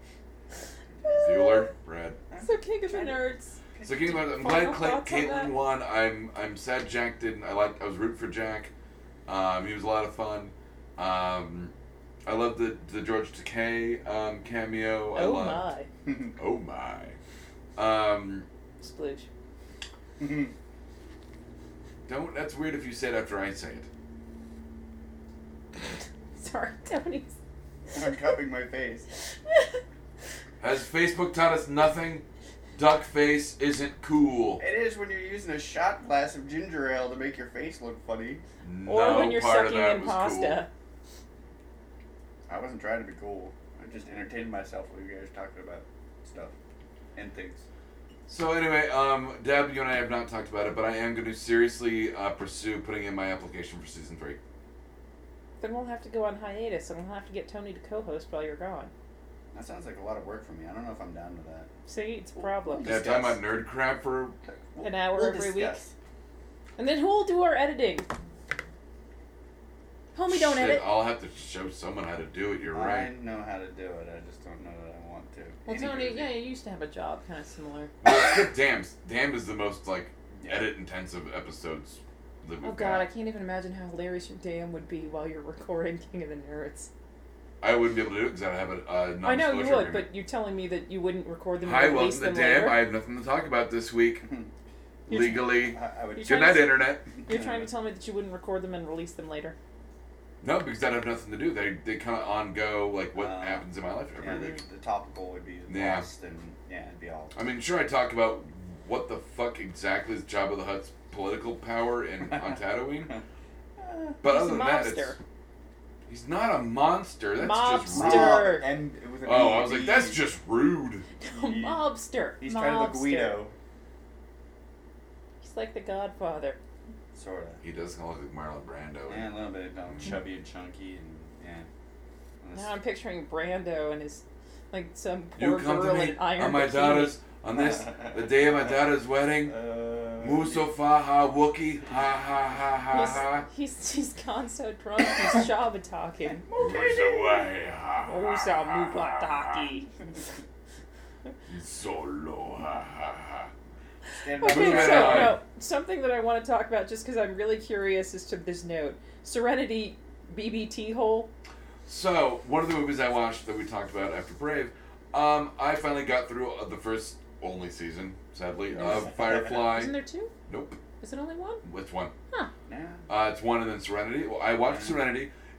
Bueller, Brad. Ah, So King of the Nerds. So King of the- I'm Final glad Cla- thoughts on that? Caitlin won. I'm I'm sad Jack didn't. I like I was rooting for Jack. Um, he was a lot of fun. Um, I love the the George Takei um, cameo. I Oh loved- my. Oh my. Um, Sploosh. don't. That's weird if you say it after I say it. Sorry, Tony's. I'm cupping my face. Has Facebook taught us nothing? Duck face isn't cool. It is when you're using a shot glass of ginger ale to make your face look funny. No or when you're part of sucking that in was pasta. I wasn't trying to be cool. I just entertained myself while you guys were talking about stuff and things. Cool. So anyway, um, Deb, you and I have not talked about it, but I am going to seriously uh, pursue putting in my application for season three. Then we'll have to go on hiatus and we'll have to get Tony to co host while you're gone. That sounds like a lot of work for me. I don't know if I'm down to that. See, it's a problem. Yeah, Discuss. talking about nerd crap for An hour We'll every week. discuss. And then who'll do our editing? Homie, don't Shit, edit. I'll have to show someone how to do it. You're I right. know how to do it. I just don't know that I want to. Well, Anywho, Tony, yeah, you used to have a job kind of similar. Well, damn, damn is the most like Yeah. edit intensive episodes that we've Oh god, I got. can't even imagine how hilarious your damn would be while you're recording King of the Nerds. I wouldn't be able to do it because I have a uh, non I know you would, but you're telling me that you wouldn't record them and hi, release welcome to them Damn. later. I have nothing to talk about this week You're- legally. I, I would. You're Good trying night, to- internet. You're trying to tell me that you wouldn't record them and release them later. Uh, No, because I have nothing to do. They they kind of on go like what Uh, happens in my life every Yeah, week. the, the topical would be Yeah. lost, and yeah, it'd be all. I mean, sure, I talk about what the fuck exactly is Jabba the Hutt's political power in on Tatooine. Uh, But He's other a than that, it's, monster. he's not a monster. That's just Mobster. rude. Stir. and with an Oh, I was like, E. that's just rude. No, mobster. He's mobster. kind of a Guido, He's like the Godfather. sort of. He does kind of look like Marlon Brando. Yeah, a little bit um, chubby and chunky, and yeah. And Now I'm this- picturing Brando and his like some poor You come girl to in me iron. on my bikini. daughter's on this the day of my daughter's wedding. Uh, Musofa ha Wookie ha ha ha ha ha. He's, he's he's gone so drunk he's Java talking. Musawai, ha, Oh, ha, so ha, ha, ha. mubataki. Solo ha ha ha. Stand by Okay, Moving me. so on. no, something that I want to talk about just because I'm really curious as to this note. Serenity BBT hole. So one of the movies I watched that we talked about after Brave, um, I finally got through uh, the first only season, sadly, of Isn't Firefly. there two? Nope, Is it only one? it's one. Yeah. Uh, it's one and then Serenity. Well, I watched Serenity.